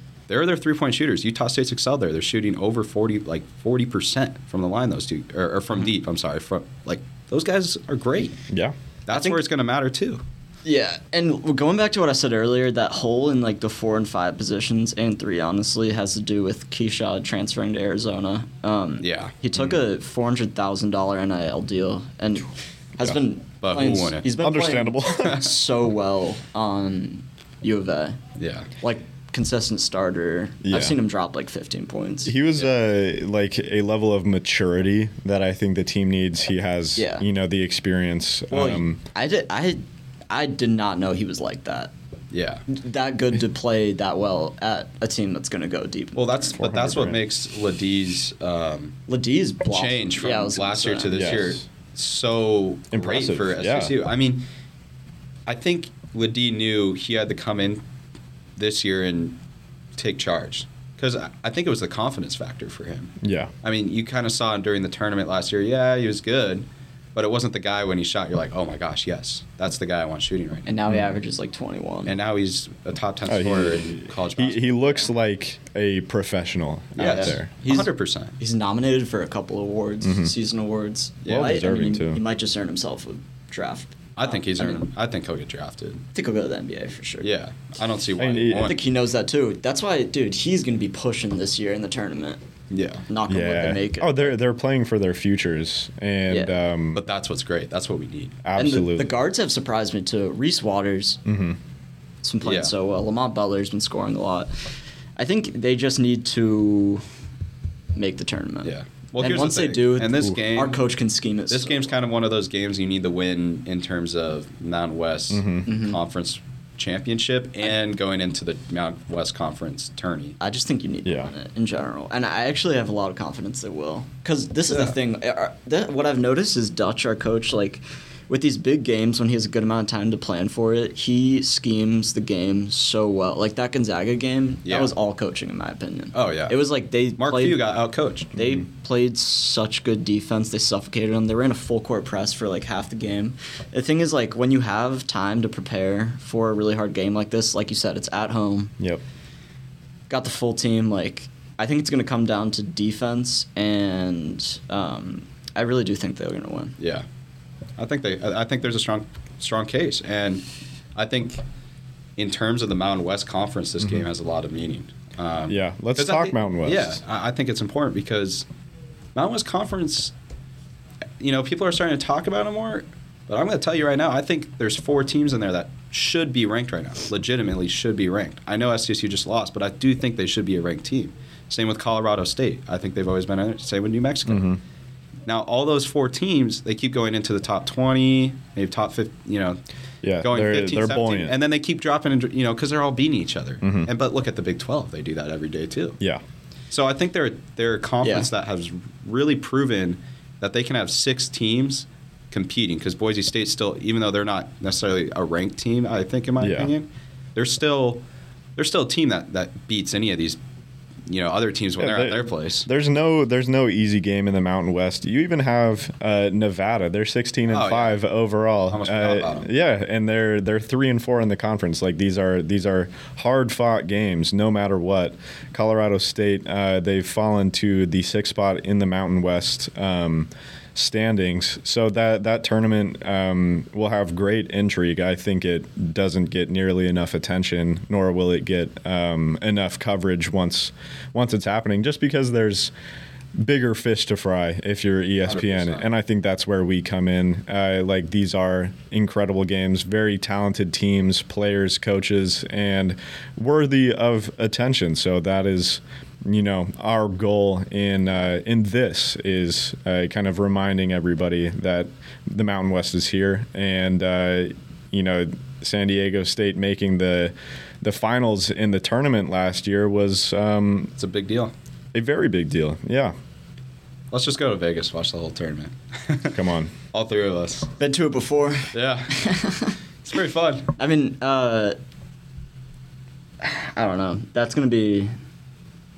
They're their three point shooters. Utah State's excelled there. They're shooting over forty, like forty percent from the line. Those two, or, or from deep. I'm sorry, from like those guys are great. Yeah. That's think- where it's going to matter too. Yeah, and going back to what I said earlier, that hole in like the four and five positions and three honestly has to do with Keyshawn transferring to Arizona. Um, Yeah. Mm-hmm. he took a four hundred thousand dollar NIL deal and has Yeah. been But who playing, won it? He's been Understandable. playing so well on U of A, Yeah. like consistent starter. Yeah. I've seen him drop like fifteen points. He was uh, like a level of maturity that I think the team needs. He has, Yeah. you know, the experience. well, um, I did I I did not know he was like that. Yeah. That good to play that well at a team that's going to go deep. Well, that's but that's what 400 grand. makes Ladie's um, Ladie's blossom. change from Yeah, I was gonna last year say. to this Yes. year so Impressive, great for yeah. SDSU. I mean, I think Ladie knew he had to come in this year and take charge because I I think it was the confidence factor for him. yeah. I mean, you kind of saw him during the tournament last year. Yeah, he was good, but it wasn't the guy when he shot. You're like, oh my gosh, yes, that's the guy I want shooting right now. And now he averages like 21. And now he's a top ten Oh, he- scorer in college He, basketball. he looks like a professional out Yes. there. He's- 100%. he's nominated for a couple awards, season awards. Yeah. Well I- I deserving, mean, too. He might just earn himself a draft. I think he's I earned. mean- I think he'll get drafted. I think he'll go to the NBA for sure. Yeah, I don't see why. And he it- I won't. think he knows that too. That's why, dude, he's going to be pushing this year in the tournament. yeah, Not going to let Yeah. them make it. Oh, they're they're playing for their futures, and Yeah. um, but that's what's great. That's what we need. absolutely. And the, the guards have surprised me too. Reese Waters Mm-hmm. has been playing Yeah. so well. Lamont Butler's been scoring a lot. I think they just need to make the tournament. Yeah. Well, and here's once the they thing. do, Uh, and this ooh, game, our coach can scheme it. this so game's well. kind of one of those games you need to win in terms of Mountain West Mm-hmm. Mm-hmm. Mm-hmm. Conference Championship and going into the Mountain West Conference tourney. I just think you need Yeah. to win it in general, and I actually have a lot of confidence they will. Because this is Yeah. the thing. uh, uh, that- what I've noticed is Dutch, our coach, like with these big games when he has a good amount of time to plan for it, he schemes the game so well. Like that Gonzaga game, Yeah. that was all coaching, in my opinion. Oh, yeah. it was like they Mark played. Few got Mm-hmm. out coached. they played such good defense. They suffocated them. They ran a full court press for like half the game. The thing is, like when you have time to prepare for a really hard game like this, like you said, it's at home yep. got the full team. Like I think it's going to come down to defense, and um, I really do think they're going to win. Yeah, I think they. I I think there's a strong, strong case, and I think in terms of the Mountain West Conference, this game has a lot of meaning. Um, Yeah, let's 'cause I talk think- Mountain West. Yeah, I, I think it's important because Mountain West Conference. You know, people are starting to talk about it more, but I'm going to tell you right now. I think there's four teams in there that should be ranked right now. Legitimately should be ranked. I know SDSU just lost, but I do think they should be a ranked team. Same with Colorado State. I think they've always been. a- Same with New Mexico. Mm-hmm. Now all those four teams, they keep going into the top twenty, maybe top 50, You know, Yeah, going they're- 15, they're 17, buoyant. Mm-hmm. and then they keep dropping. And, dr- you know, because they're all beating each other. And but look at the Big Twelve; they do that every day too. Yeah. So I think they're they're a conference that has really proven that they can have six teams competing because Boise State still, even though they're not necessarily a ranked team, I think in my Yeah. opinion, they're still they're still a team that that beats any of these you know other teams when Yeah, they're they- at their place. There's no there's no easy game in the Mountain West. You even have uh, Nevada. They're 16 and Oh, yeah. 5 overall. Almost forgot Uh, about 'em. yeah, and they're they're 3 and 4 in the conference. Like these are these are hard-fought games no matter what. Colorado State uh, they've fallen to the 6th spot in the Mountain West. Um, standings so that that tournament um, will have great intrigue i think it doesn't get nearly enough attention nor will it get um, enough coverage once once it's happening just because there's bigger fish to fry if you're E ESPN. 100%. And I think that's where we come in. Uh, like these are incredible games, very talented teams, players, coaches, and worthy of attention. So that is. You know, our goal in uh, in this is uh, kind of reminding everybody that the Mountain West is here, and uh, you know San Diego State making the the finals in the tournament last year was um, It's a big deal. a very big deal. Yeah, Let's just go to Vegas, watch the whole tournament, come on. all three of us. Been to it before. Yeah, it's pretty fun. I mean, uh, I don't know. That's gonna be.